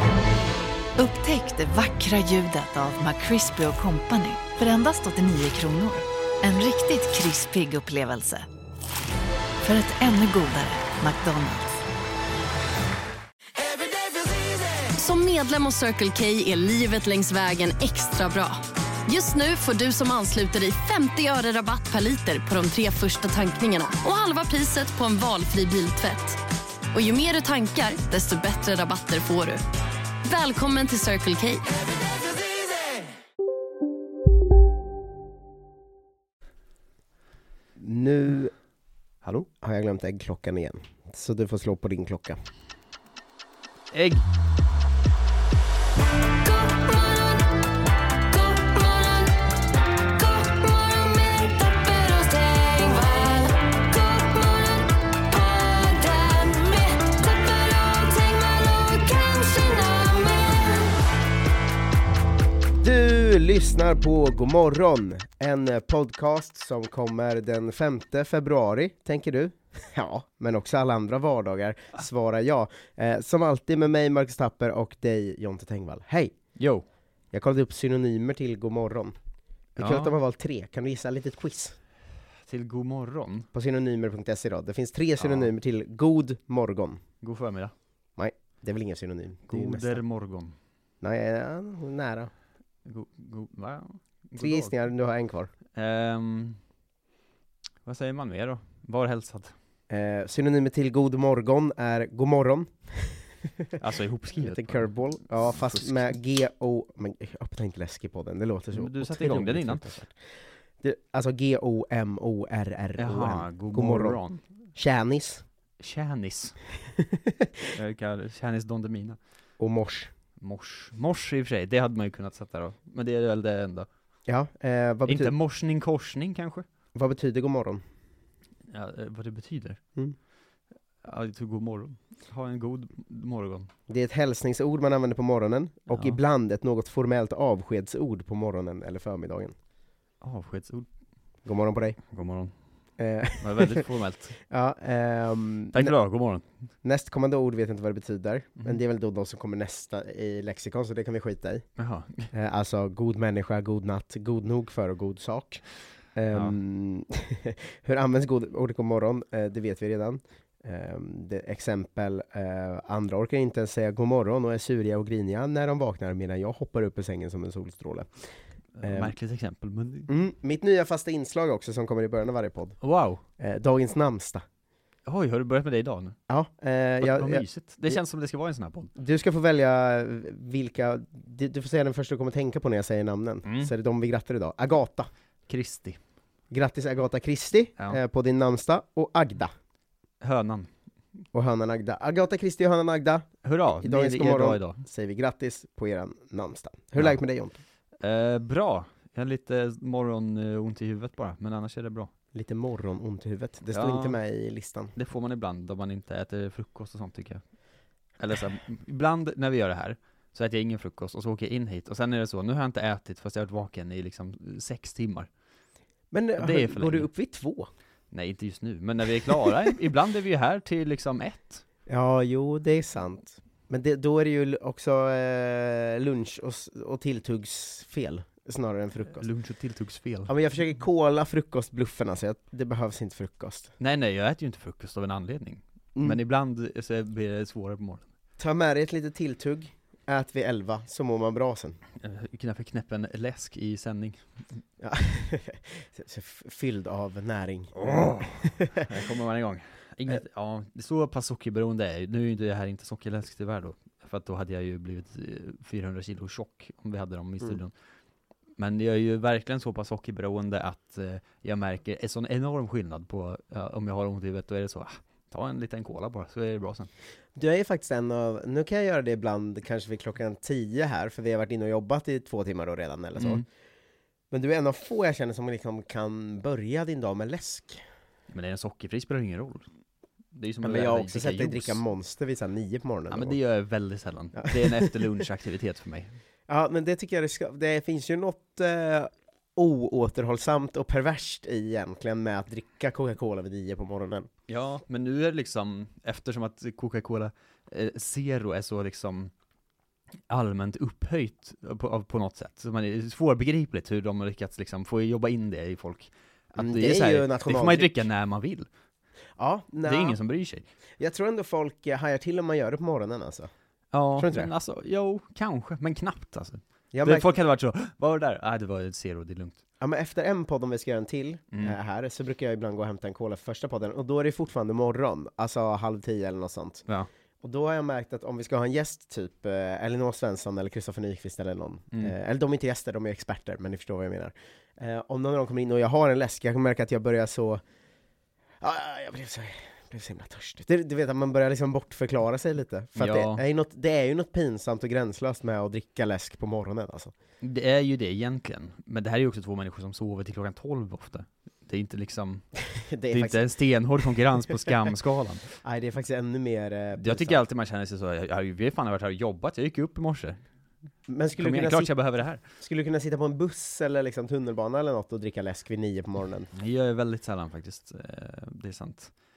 Upptäck det vackra ljudet av McCrispy Company för endast 89 kronor. En riktigt krispig upplevelse. För ett ännu godare McDonalds. Som medlem hos Circle K är livet längs vägen extra bra. Just nu får du som ansluter dig 50 öre rabatt per liter på de tre första tankningarna och halva priset på en valfri biltvätt. Och ju mer du tankar, desto bättre rabatter får du. Välkommen till Circle K. Nu Hallå? har jag glömt äggklockan igen. Så du får slå på din klocka. Ägg. Du lyssnar på God morgon, en podcast som kommer den 5 februari, tänker du? Ja, men också alla andra vardagar, svarar jag. Eh, som alltid med mig, Marcus Tapper, och dig, Jonte Tengvall. Hej! Jo. Jag kollade upp synonymer till God morgon. Det är kul Ja. att de har valt tre, kan du gissa? Ett litet quiz Till god morgon. på synonymer.se då. Det finns tre synonymer till God morgon. God förmiddag. Nej, det är väl ingen synonym? Det är ju Goder nästan- morgon. Nej, ja, nära. Go, go, va? God Tre dag. gissningar, du har en kvar. Ehm, vad säger man mer då? Var hälsad. Eh, synonymer till God morgon är God morgon. Alltså ihopskrivet. Lite curveball. Ja, fast Fusk. med G-O... Men öppna inte läskig på den, det låter så Men du satte igång den otroligt innan. fruktansvärt. Det, alltså G-O-M-O-R-R-O-N. Jaha, god, God morgon. morgon. Tjänis Tjänis. Jag kallar Tjänis Dondemina. och mors. Mors. Mors i och för sig, det hade man ju kunnat sätta då. Men det är väl det enda. Ja, eh, vad, Inte betyder, morsning korsning kanske? vad betyder god morgon? Ja, eh, vad det betyder? Mm. Ja, det är typ god morgon. Ha en god morgon. Det är ett hälsningsord man använder på morgonen, och Ja. ibland ett något formellt avskedsord på morgonen eller förmiddagen. Avskedsord. God morgon på dig. God morgon. Eh, Det var väldigt formellt. ja, ehm, Tack för idag, god morgon. Nästkommande ord vet jag inte vad det betyder, men Mhm. det är väl då de som kommer nästa i lexikon, så det kan vi skita i. Jaha. Eh, alltså, god människa, god natt, god nog för och god sak. Ehm, hur används god, ordet god morgon? Eh, det vet vi redan. Ehm, det, exempel, eh, andra orkar inte ens säga god morgon och är suriga och griniga när de vaknar medan jag hoppar upp ur sängen som en solstråle. Ehm. Märkligt exempel, men Mm, mitt nya fasta inslag också som kommer i början av varje podd. wow. Eh, dagens namnsdag. Oj, har du börjat med det idag nu? Ja, eh, Vad, jag, vad jag, mysigt. Det känns som det ska vara en sån här podd. Du ska få välja eh, vilka, du, du får säga den första du kommer tänka på när jag säger namnen, Mm. så är det de vi grattar idag. Agata. Kristi. Grattis Agata Kristi Ja. eh, på din namnsdag, och Agda. Hönan. Och hönan Agda. Agata Kristi och hönan Agda Hurra, I dagens det är god er dag morgon. idag. säger vi grattis på eran namnsdag. Hur är Ja. läget med dig Jonte? Eh, bra. Jag har lite morgonont i huvudet bara, men annars är det bra. Lite morgonont i huvudet, det står Ja. inte med i listan. Det får man ibland om man inte äter frukost och sånt tycker jag. Eller så här, ibland när vi gör det här, så äter jag ingen frukost och så åker jag in hit och sen är det så, nu har jag inte ätit fast jag har varit vaken i liksom sex timmar. Men eh, Det är hör- för går du länge. upp vid två? Nej, inte just nu, men när vi är klara, ibland är vi ju här till liksom ett. Ja, jo det är sant. Men det, då är det ju l- också eh, lunch och, s- och tilltuggsfel, snarare än frukost. Lunch och tilltugsfel. Ja men jag försöker kola frukostbluffen alltså, jag, det behövs inte frukost. Nej nej, jag äter ju inte frukost av en anledning. Mm. Men ibland eh, så blir det svårare på morgonen. Ta med dig ett litet tilltugg, ät vid 11 så mår man bra sen. Eh, Knappt knäppa en läsk i sändning. Ja. Så- så f- Fylld av näring. Här kommer man igång. Eh. Inget, ja, så pass sockerberoende är jag. Nu är ju inte det här inte sockerläsk tyvärr då. För att då hade jag ju blivit eh, 400 kilo tjock om vi hade dem i Mm. studion. Men jag är ju verkligen så pass sockerberoende att eh, jag märker en sån enorm skillnad på ja, om jag har ont i huvudet, då är det så, ah, ta en liten cola bara så är det bra sen. Du är ju faktiskt en av, nu kan jag göra det ibland kanske vid klockan 10 här, för vi har varit inne och jobbat i två timmar då redan eller så. Mm. Men du är en av få jag känner som liksom kan börja din dag med läsk. Men är den sockerfri spelar det ingen roll. Det är ju som Ja, att men jag har dricka också sett dig juice. dricka Monster vid så här nio på morgonen. Ja men då. det gör jag väldigt sällan. Ja. Det är en efterlunchaktivitet för mig. Ja, men det tycker jag det ska, det finns ju något eh, oåterhållsamt och perverst i egentligen med att dricka Coca-Cola vid nio på morgonen. Ja, men nu är det liksom, eftersom att Coca-Cola eh, Zero är så liksom allmänt upphöjt på, av- på något sätt. Så man, det är svårbegripligt hur de har lyckats liksom få jobba in det i folk. Att Mm, det, det är är så här, ju det får man ju nationaldryck. dricka när man vill. Ja, nej. Det är ingen som bryr sig. Jag tror ändå folk eh, hajar till om man gör det på morgonen alltså. Ja, Tror du inte men det? alltså, jo, kanske, men knappt alltså. Jag det, märkte, Folk hade varit så, vad var det där? Nej, det var ett Zero, det är lugnt. ja, men efter en podd, om vi ska göra en till Mm. eh, här, så brukar jag ibland gå och hämta en cola för första podden, och då är det fortfarande morgon, alltså halv tio eller något sånt. Ja. Och då har jag märkt att om vi ska ha en gäst, typ eh, Elinor Svensson eller Kristoffer Nyqvist eller någon, Mm. eh, eller de är inte gäster, de är experter, men ni förstår vad jag menar. Eh, om någon av dem kommer in och jag har en läsk, jag kommer märka att jag börjar så, ah, jag blev så, jag blev så himla törstig. Du, du vet att man börjar liksom bortförklara sig lite, för att Ja. det, är ju något, det är ju något pinsamt och gränslöst med att dricka läsk på morgonen alltså. Det är ju det egentligen, men det här är ju också två människor som sover till klockan 12 ofta. Det är inte liksom, Det är, det är inte faktiskt, en stenhård konkurrens på skamskalan. nej, det är faktiskt ännu mer eh, Jag pinsamt. tycker alltid man känner sig så, jag, jag, har ju- vi har fan varit här och jobbat, jag gick upp i morse. Men skulle Kom du, igen, kunna klart sit, jag behöver det här. skulle du kunna sitta på en buss eller liksom tunnelbana eller något och dricka läsk vid nio på morgonen? Det gör jag väldigt sällan faktiskt, eh, det är sant.